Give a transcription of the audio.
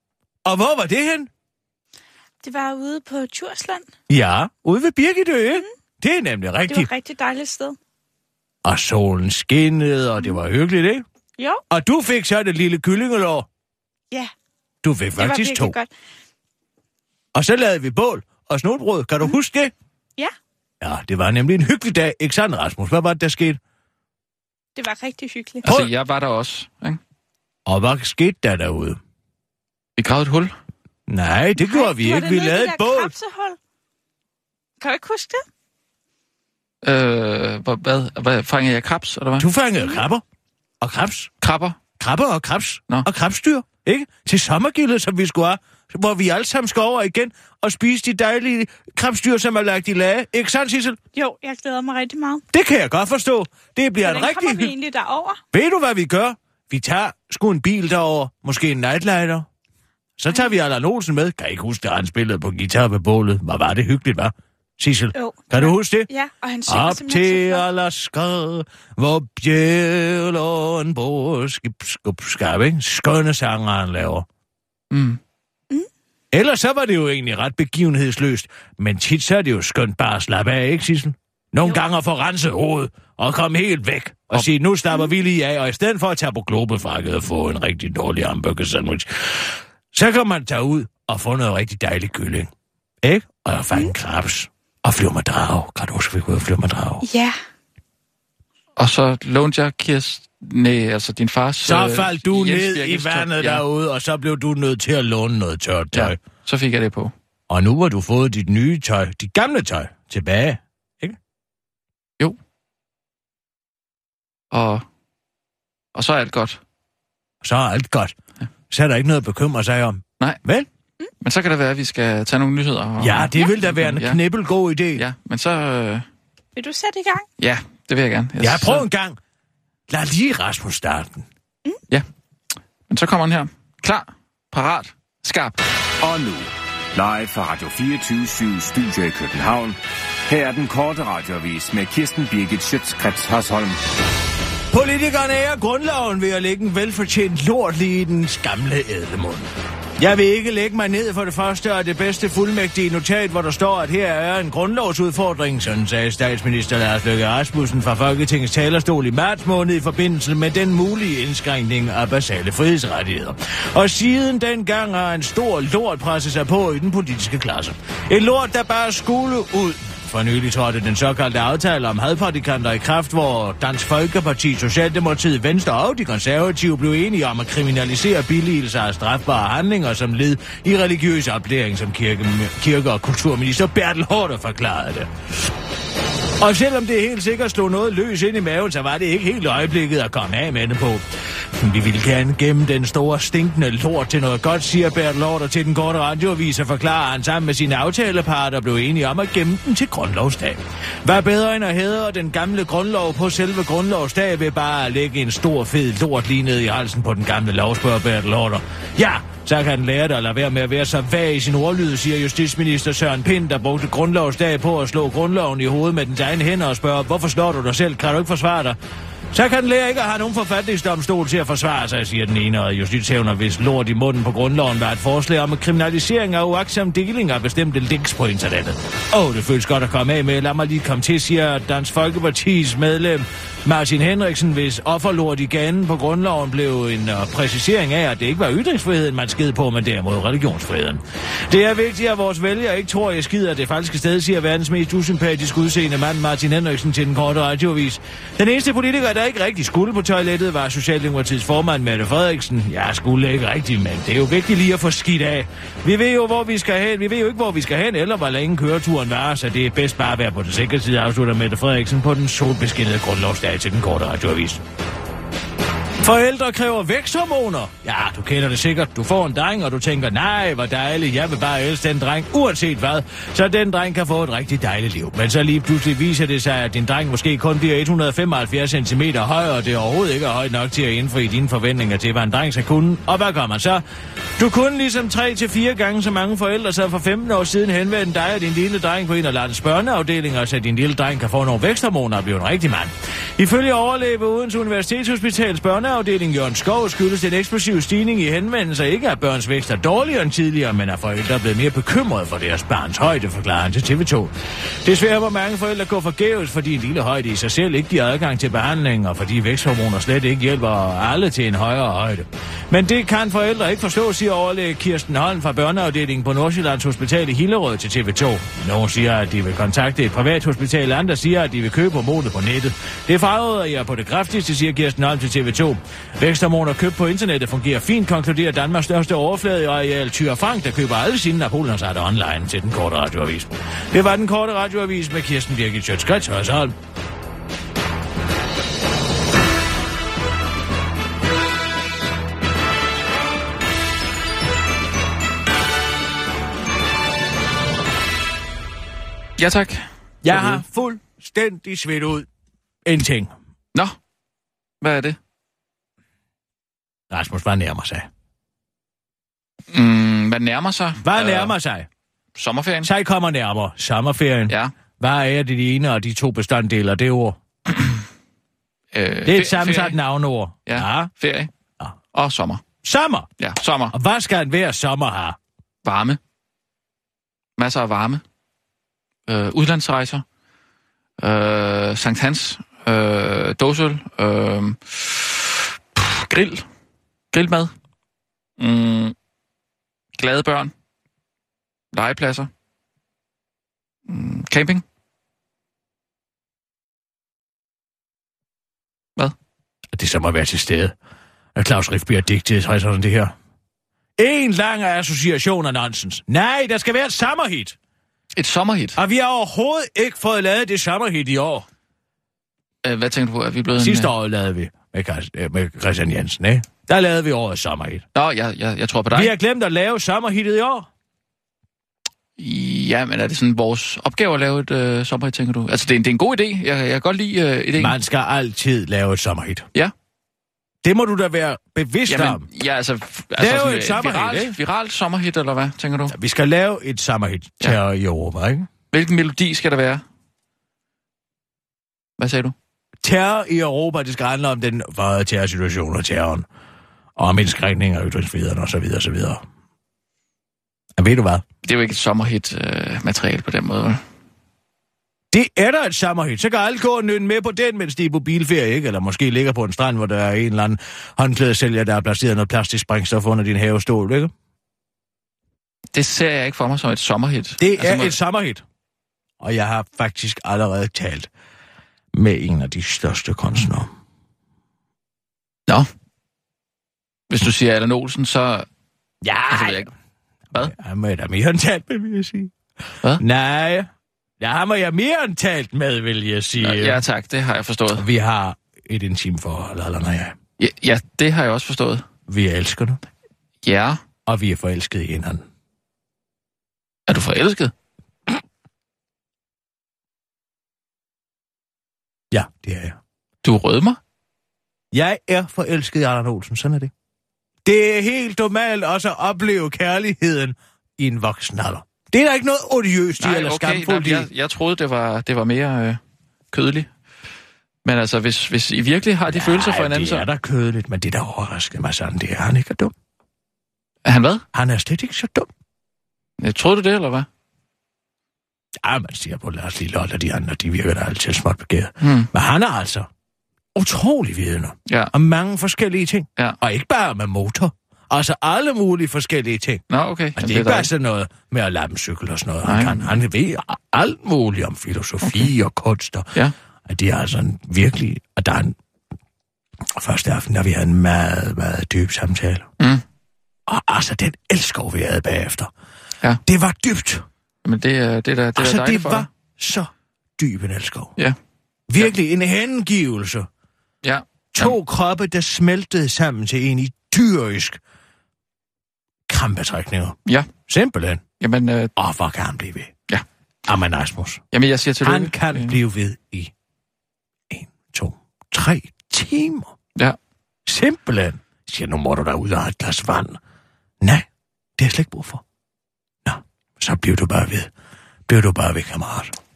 Og hvor var det hen? Det var ude på Djursland. Ja, ude ved Birgitø. Mm. Det er nemlig Mhm. Det rigtigt. var et rigtig dejligt sted. Og solen skinnede, og det var hyggeligt, ikke? Jo, Og du fik så det lille kyllingelår. ja, Du fik det var faktisk virkelig to. godt. Og så lavede vi bål og snobrød. Kan du Mhm. huske det? Ja, Ja, det var nemlig en hyggelig dag, ikke sandt, Rasmus? Hvad var det, der skete? det var rigtig hyggeligt. Altså, Hul. jeg var der også. Ikke? Og hvad skete der derude? Vi gravede et hul. Nej, det gjorde vi Du var ikke. dernede Vi i det lavede et der bål. Krabsehul. Kan du ikke huske det? Øh, hvor- hvad, hvad, fangede jeg krebs, eller hvad? Du fangede krabber. Og krebs. Krabber. Krabber og krebs. Nå. Og krebsdyr. Ikke? Til sommergildet, som vi skulle have. Hvor vi alle sammen skal over igen og spise de dejlige krebsdyr, som er lagt i lage. Ikke sandt, Sissel? Jo, jeg glæder mig rigtig meget. Det kan jeg godt forstå. Det bliver Hvordan en rigtig... kommer vi hyg- egentlig derover? Ved du, hvad vi gør? Vi tager sgu en bil derover, måske en nightlighter. Så tager vi Allan Olsen med. Kan I ikke huske, at han spillede på guitar ved bålet? Hvor var det hyggeligt, var? Sissel, Jo. kan du huske det? Ja, og han synger Op til simpelthen så flot. Alaska, hvor bjælåen bor, skib, skub, skab, ikke? Skønne sanger, han laver. Mm. Ellers så var det jo egentlig ret begivenhedsløst, men tit så er det jo skønt bare at slappe af, ikke Sissel? Nogle Jo. jo. gange at få renset hovedet og komme helt væk og sige, nu stapper vi lige af, og i stedet for at tage på globefakket og få en rigtig dårlig hamburger sandwich, så kan man tage ud og få noget rigtig dejlig kylling. Ikke? Og Mm. fanden klaps. Og flyver med drage. Kan du huske, vi kunne flyve med drage? Ja. Og så lånte jeg Kirsten, nej, altså din fars... Så øh, faldt du Jens ned Birkes i tøj. vandet ja, derude, og så blev du nødt til at låne noget tørt tøj. Ja, så fik jeg det på. Og nu har du fået dit nye tøj, dit gamle tøj, tilbage. Og, og så er alt godt. Så er alt godt. Så er der ikke noget at bekymre sig om. Men så kan det være, at vi skal tage nogle nyheder. Og, Ja, det vil da være en Ja. knibbel god idé. Ja, Ja, men så... Øh, Vil du sætte i gang? ja, det vil jeg gerne. Jeg, ja prøv Så, en gang. Lad lige Rasmus starte den. men så kommer den her. Klar, parat, skarp. Og nu, live fra Radio 24 Studio i København. Her er den korte radiovis med Kirsten Birgit Schøtzgrads Hasholm. Politikerne ærer grundloven ved at lægge en velfortjent lort lige i den gamle ædelmund. Jeg vil ikke lægge mig ned for det første og det bedste fuldmægtige notat, hvor der står, at her er en grundlovsudfordring, sådan sagde statsminister Lars Løkke Rasmussen fra Folketingets talerstol i marts måned i forbindelse med den mulige indskrænkning af basale frihedsrettigheder. Og siden dengang har en stor lort presset sig på i den politiske klasse. Et lort, der bare skulle ud, for nylig trådte den såkaldte aftale om hadprædikanter i kraft, hvor Dansk Folkeparti, Socialdemokratiet, Venstre og de konservative blev enige om at kriminalisere billigelser af strafbare handlinger som led i religiøs oplæring, som kirke, kirke- og kulturminister Bertel Hårder forklarede det. Og selvom det helt sikkert slog noget løs ind i maven, så var det ikke helt øjeblikket at komme af med det på. Vi ville gerne gemme den store stinkende lort til noget godt, siger Bert Lort, og til den korte radioavis og forklarer han sammen med sine aftaleparter blev enige om at gemme den til grundlovsdag. Hvad bedre end at hædre den gamle grundlov på selve grundlovsdag ved bare at lægge en stor fed lort lige ned i halsen på den gamle lov, spørger Bert Lorter. Ja, så kan den lære dig at lade være med at være så vag i sin ordlyd, siger justitsminister Søren Pind, der brugte grundlovsdag på at slå grundloven i hovedet med dens egne hænder og spørge, hvorfor slår du dig selv? Kan du ikke forsvare dig? Så kan den lære ikke at have nogen forfatningsdomstol til at forsvare sig, siger den ene, og justitshævner, hvis lort i munden på grundloven var et forslag om en kriminalisering af uaksom deling af bestemte links på internettet. Åh, oh, det føles godt at komme af med. Lad mig lige komme til, siger Dansk Folkepartis medlem Martin Henriksen, hvis offerlort i ganen på grundloven blev en øh, præcisering af, at det ikke var ytringsfriheden, man sked på, men derimod religionsfriheden. Det er vigtigt, at vores vælgere ikke tror, at jeg skider det falske sted, siger verdens mest usympatisk udseende mand Martin Henriksen til den korte radioavis. Den eneste politiker, der ikke rigtig skulle på toilettet, var Socialdemokratiets formand Mette Frederiksen. Jeg skulle ikke rigtigt, men det er jo vigtigt lige at få skidt af. Vi ved jo, hvor vi skal hen. Vi ved jo ikke, hvor vi skal hen, eller hvor længe køreturen var, så det er bedst bare at være på den sikre side, afslutter Mette Frederiksen på den solbeskinnede grundlovsdag til den korte radioavis. Forældre kræver væksthormoner. Ja, du kender det sikkert. Du får en dreng, og du tænker, nej, hvor dejligt, jeg vil bare elske den dreng, uanset hvad. Så den dreng kan få et rigtig dejligt liv. Men så lige pludselig viser det sig, at din dreng måske kun bliver 175 cm høj, og det overhovedet ikke er højt nok til at indfri dine forventninger til, hvad en dreng skal kunne. Og hvad gør man så? Du kunne ligesom 3-4 gange så mange forældre, så for 15 år siden henvendte dig og din lille dreng på en af landets børneafdelinger, så din lille dreng kan få nogle væksthormoner og blive en rigtig mand. Ifølge overlæge ved Odense Universitetshospitals børneafdeling Jørgen Skov skyldes den eksplosive stigning i henvendelser ikke, at børns vækst er dårligere end tidligere, men at forældre er blevet mere bekymrede for deres barns højde, forklarer han til TV2. Desværre må mange forældre gå forgæves, fordi en lille højde i sig selv ikke giver adgang til behandling, og fordi væksthormoner slet ikke hjælper alle til en højere højde. Men det kan forældre ikke forstå, siger overlæge Kirsten Holm fra børneafdelingen på Nordsjællands Hospital i Hillerød til TV2. Nogle siger, at de vil kontakte et privat hospital, andre siger, at de vil købe hormonet på nettet. Det fraråder jeg på det kraftigste, siger Kirsten Holm til TV2. Væksthormoner købt på internettet fungerer fint, konkluderer Danmarks største overfladeareal Tyre Frank, der køber alle sine Napoleonsarter online til den korte radioavis. Det var den korte radioavis med Kirsten Birgit Sjøtskrets Hørsholm. Ja, tak. Jeg har fuldstændig svedt ud. En ting. Nå, hvad er det? Rasmus, hvad nærmer sig? Mm, hvad nærmer sig? Hvad Øh, nærmer sig? Sommerferien? Så I kommer nærmere sommerferien. Ja. Hvad er det de ene og de to bestanddele af det ord? Øh, Det er fe- et sammensat ferie. navneord. Ja, ferie. Ja. Og sommer. Sommer. Ja, sommer. Og hvad skal en hver sommer have? Varme. Masser af varme. Øh, udlandsrejser. øh, Sankt Hans, øh, dåsøl, øh, pff, grill, grillmad, mm, glade børn, legepladser, mm, camping. at det så må være til stede. At Claus Riff bliver digtet så sådan det her. En lang association af nonsens. Nej, der skal være et sommerhit. Et sommerhit. Og vi har overhovedet ikke fået lavet det sommerhit i år. Øh, hvad tænker du på? Er vi blevet Sidste en, øh, år lavede vi med, Kar- øh, med Christian Jensen, ikke? Der lavede vi årets sommerhit. Nå, jeg, jeg, jeg tror på dig. Vi har glemt at lave sommerhittet i år. Ja, men er det sådan vores opgave at lave et øh, sommerhit, tænker du? Altså, det er, en- det er en god idé. Jeg, jeg kan godt lide øh, idéen. Man skal altid lave et sommerhit. Ja. Det må du da være bevidst om. Jamen, ja, altså, f- altså jo sådan et sommerhit, viralt, ikke? viralt sommerhit, eller hvad, tænker du? Vi skal lave et sommerhit til i Europa, ikke? Hvilken melodi skal der være? Hvad sagde du? terror i Europa, det skal handle om den vrede terrorsituation og terroren, og om indskrænkning af ytringsfriheden og så videre, og så videre. Men ved du hvad? Det er jo ikke et sommerhit-materiale på den måde, vel? Det er der et sommerhit. Så kan alle gå og nynne med på den, mens de er på bilferie, ikke? Eller måske ligger på en strand, hvor der er en eller anden håndklædesælger, der har placeret noget plastisk sprængstof under din havestol, ikke? Det ser jeg ikke for mig som et sommerhit. Det Altså, er må- et sommerhit. Og jeg har faktisk allerede talt med en af de største kunstnere. Hvis du siger Allan Olsen, så... Ja, Altså, ved jeg ikke. Hvad? Ham er der mere end talt med, vil jeg sige. Hvad? Nej, ja, ham er jeg mere end talt med, vil jeg sige. Nå, ja, tak. Det har jeg forstået. Vi har et intimt forhold, Allan og jeg. Ja, ja det har jeg også forstået. Vi elsker det, Ja. og vi er forelskede i hinanden. Er du forelsket? Ja, det er jeg. Du rødmer? Jeg er forelsket i Allan Olsen, sådan er det. Det er helt normalt også at opleve kærligheden i en voksen alder. Det er der ikke noget odiøst i eller skamfuldt i. nej, jeg, jeg troede, det var, det var mere øh, kødeligt. Men altså, hvis, hvis I virkelig har de ja, følelser for Ej, hinanden, det så... er da kødeligt, men det der overraskede mig sådan, det er, at han ikke er dum. Er han hvad? Han er slet ikke så dum. Jeg troede du det, eller hvad? Ja, man siger på Lars Lillot og de andre, de virker da altid småt begæret. Hmm. Men han er altså utrolig vidende Ja. om mange forskellige ting. Ja. Og ikke bare med motor. Altså alle mulige forskellige ting. Nå, okay. Og Jamen, det er ikke bare dejligt. sådan noget med at lade cykle og sådan noget. Nej. Han, kan, han ved alt muligt om filosofi okay. og kunst. Og, Ja. At det er altså en virkelig... Og der er en... og Første aften, der vi havde en meget, meget dyb samtale. Mm. Og altså, den elskov, vi havde bagefter. Ja. Det var dybt. Men det, er- det er da det er da altså, dejligt det for var dig. så dyb en elskov. Ja. Virkelig en hengivelse. Ja. To Jamen. kroppe, der smeltede sammen til en i dyrisk krampetrækninger. Ja. Simpelthen. Jamen, øh, Åh, hvor kan han blive ved? Ja. Amen, Asmus. jamen, jeg siger tillykke. Han kan Øh, blive ved i en, to, tre timer. Ja. Simpelthen. Jeg siger, nu må du da ud og have et glas vand. Nej, det har jeg slet ikke brug for. Nå, så bliver du bare ved. Bliver du bare ved, kammerat.